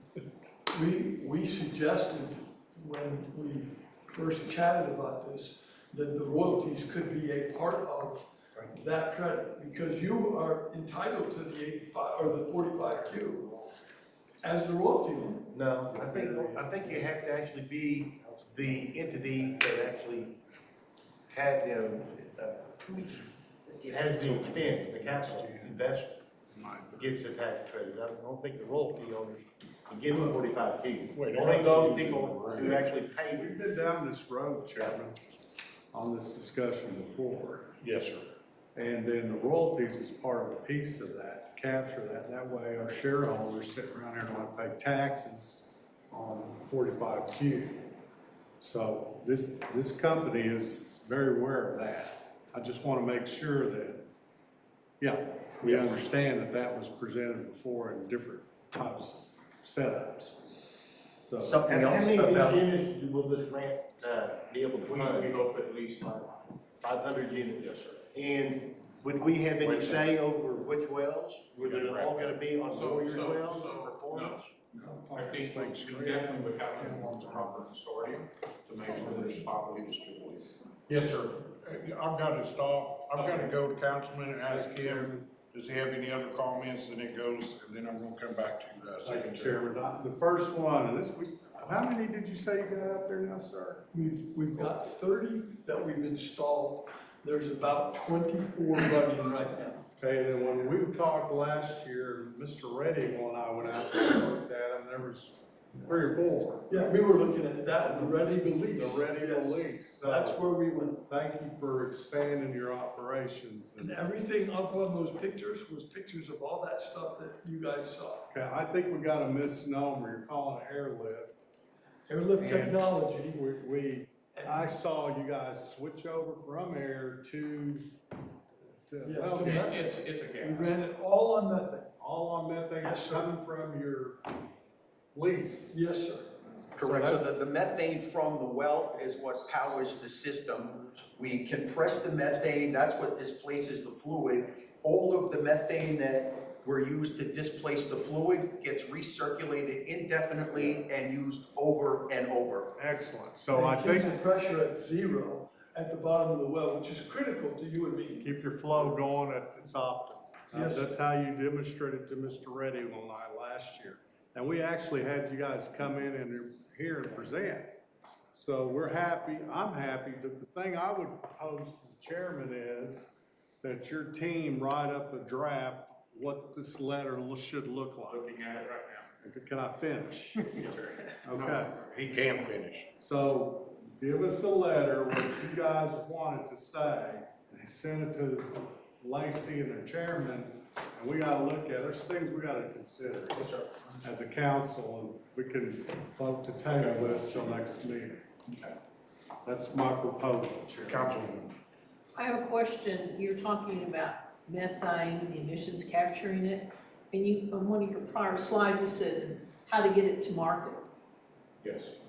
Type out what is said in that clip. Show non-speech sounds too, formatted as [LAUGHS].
We, we suggested when we first chatted about this, that the royalties could be a part of Right. that credit, because you are entitled to the eighty-five, or the forty-five Q as the royalty owner. No, I think, I think you have to actually be the entity that actually had, you know, uh, has the expense, the capital investment, gets the tax credit. I don't think the royalty owners can give them forty-five Q. Wait, Only that's- those people who actually paid We've been down this road, Chairman, on this discussion before. Yes, sir. And then the royalties is part of a piece of that, capture that. That way our shareholders sit around here and want to pay taxes on forty-five Q. So this, this company is very aware of that. I just want to make sure that, yeah, we understand that that was presented before in different types of setups. So, something And how else many of these about. units will this grant, uh, be able to We hope at least five. Five hundred units. Yes, sir. And would we have any say over which wells? Were they all gonna be on So- Warrior's so- Well so- or Performance? I think we definitely would have to form the proper consortium to make sure that it's properly distributed. Yes, sir. Uh, I've got to stop. I've got to go to councilman and ask him, does he have any other comments? And it goes, and then I'm gonna come back to, uh, Second secretary. Chairman, uh, the first one, and this, was how many did you say you got out there now, sir? We've, we've got thirty that we've installed, there's about twenty-four running right now. Okay, and then when we talked last year, Mr. Redding and I went out there and looked at them, there was three or four. Yeah, we were looking at that, the Red Eagle lease. The Redding Yes. lease, That's so where we went, thank you for expanding your operations. and And, everything up on those pictures was pictures of all that stuff that you guys saw. Okay, I think we got a misnomer, you're calling it airlift. Airlift And- technology, We, we, and I saw you guys switch over from air to, to, Yeah. well, It- It's, it's a we gap. ran it all on methane. all on methane Yes, is sir. coming from your lease. Yes, sir. So Correct, so that's- the, the methane from the well is what powers the system. We compress the methane, that's what displaces the fluid. All of the methane that were used to displace the fluid gets recirculated indefinitely and used over and over. Excellent, so I It think Keeps the pressure at zero at the bottom of the well, which is critical to you and me. Keep your flow going at its optimum. Uh, Yes, sir. That's how you demonstrated to Mr. Reddy and I last year. And we actually had you guys come in and here and present. So we're happy, I'm happy, but the thing I would propose to the chairman is that your team write up a draft, what this letter lo- should look like. Looking at it right Can I [LAUGHS] finish? Okay. He can finish. So give us a letter, what you guys wanted to say, and send it to Lacey and their chairman, and we gotta look at, there's things we gotta consider as a council, and we can vote to table this till next meeting. That's my proposal, Chairman. Councilman, I have a question. You're talking about methane, the emissions capturing it. And you, on one of your prior slides, you said how to get it to market. Yes.